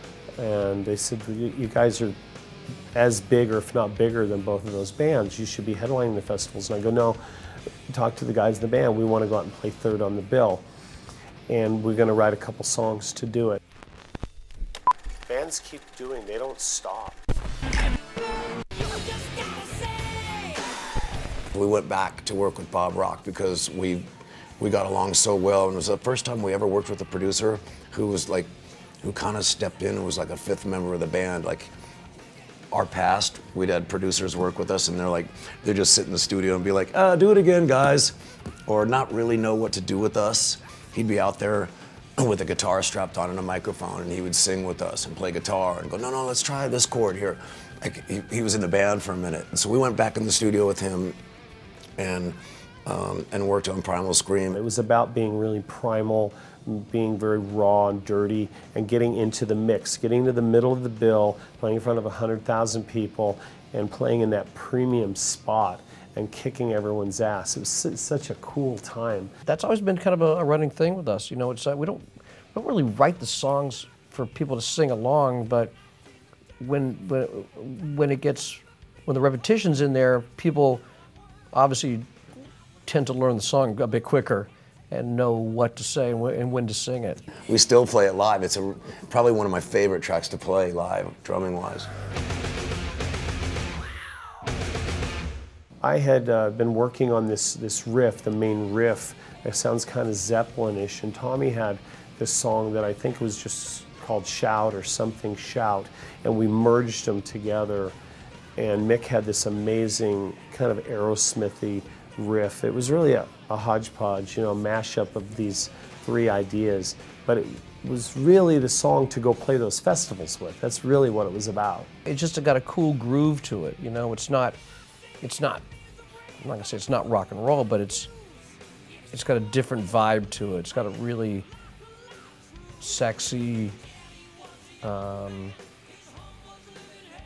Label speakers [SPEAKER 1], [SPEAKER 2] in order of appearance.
[SPEAKER 1] and they said, you guys are as big or if not bigger than both of those bands. You should be headlining the festivals. And I go, no, talk to the guys in the band. We want to go out and play third on the bill. And we're going to write a couple songs to do it. Bands keep doing, they don't stop.
[SPEAKER 2] We went back to work with Bob Rock because we we got along so well and it was the first time we ever worked with a producer who was like who kind of stepped in and was like a fifth member of the band like our past, we'd had producers work with us and they're like, they just sit in the studio and be like, uh, do it again, guys. Or not really know what to do with us. He'd be out there with a guitar strapped on and a microphone and he would sing with us and play guitar and go, no, no, let's try this chord here. Like, he, he was in the band for a minute. And so we went back in the studio with him and, um, and worked on Primal Scream.
[SPEAKER 1] It was about being really primal, being very raw and dirty and getting into the mix, getting to the middle of the bill, playing in front of 100,000 people and playing in that premium spot and kicking everyone's ass. It was such a cool time.
[SPEAKER 3] That's always been kind of a, running thing with us. You know, it's uh, we don't we don't really write the songs for people to sing along, but when when when it gets when the repetitions in there, people obviously tend to learn the song a bit quicker and know what to say and when to sing it.
[SPEAKER 2] We still play it live. It's a, probably one of my favorite tracks to play live, drumming wise.
[SPEAKER 1] I had uh, been working on this, this riff, the main riff. It sounds kind of Zeppelin-ish, and Tommy had this song that I think was just called Shout or something Shout, and we merged them together. And Mick had this amazing kind of Aerosmithy riff. It was really a, a hodgepodge, you know, a mashup of these three ideas, but it was really the song to go play those festivals with. That's really what it was about.
[SPEAKER 3] It just got a cool groove to it, you know. It's not, it's not. I'm not gonna say it's not rock and roll, but it's, it's got a different vibe to it. It's got a really sexy, um,